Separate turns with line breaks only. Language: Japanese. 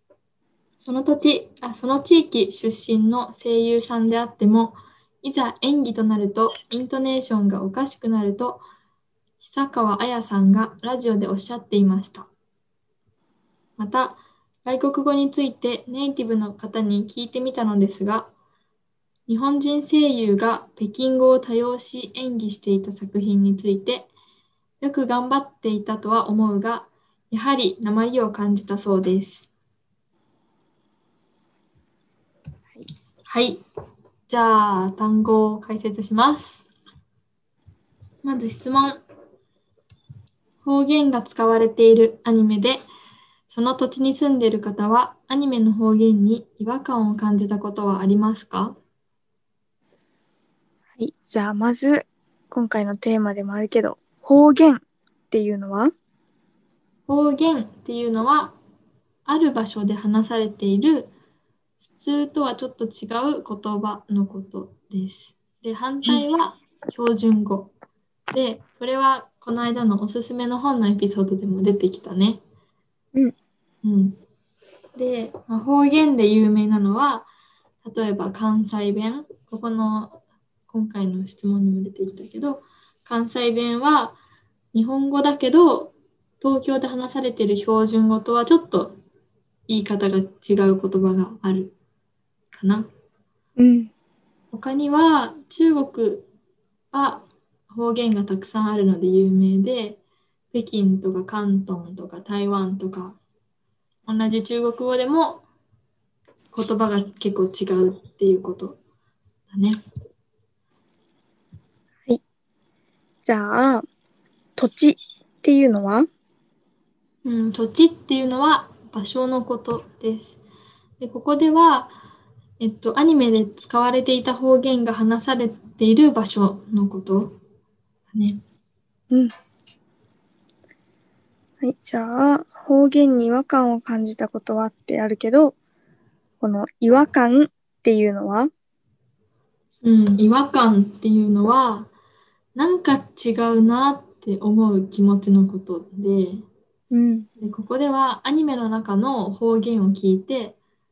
その土地、あその地域出身の声優さんであっても、いざ演技となると、イントネーションがおかしくなると、久川綾さんがラジオでおっしゃっていました。また、外国語についてネイティブの方に聞いてみたのですが、日本人声優が北京語を多用し演技していた作品についてよく頑張っていたとは思うがやはり鉛を感じたそうですはいじゃあ単語を解説しますまず質問方言が使われているアニメでその土地に住んでいる方はアニメの方言に違和感を感じたことはありますか
はい。じゃあ、まず、今回のテーマでもあるけど、方言っていうのは
方言っていうのはある場所で話されている普通とはちょっと違う言葉のことです。で反対は標準語。でこれはこの間のおすすめの本のエピソードでも出てきたね。
うん。
うん、で、まあ方言で有名なのは例えば関西弁ここの今回の質問にも出てきたけど関西弁は日本語だけど東京で話されている標準語とはちょっと言い方が違う言葉があるかな。
うん。
他には中国は方言がたくさんあるので有名で北京とか広東とか台湾とか同じ中国語でも言葉が結構違うっていうことだね。
じゃあ、土地っていうのは
うん、土地っていうのは場所のことです。でここでは、えっと、アニメで使われていた方言が話されている場所のこと。ね、
はい、じゃあ方言に違和感を感じたことはってあるけどこの違和感っていうのは
うん、違和感っていうのは、なんか違うなって思う気持ちのことで、
うん
でここではアニメの中の方言を聞いて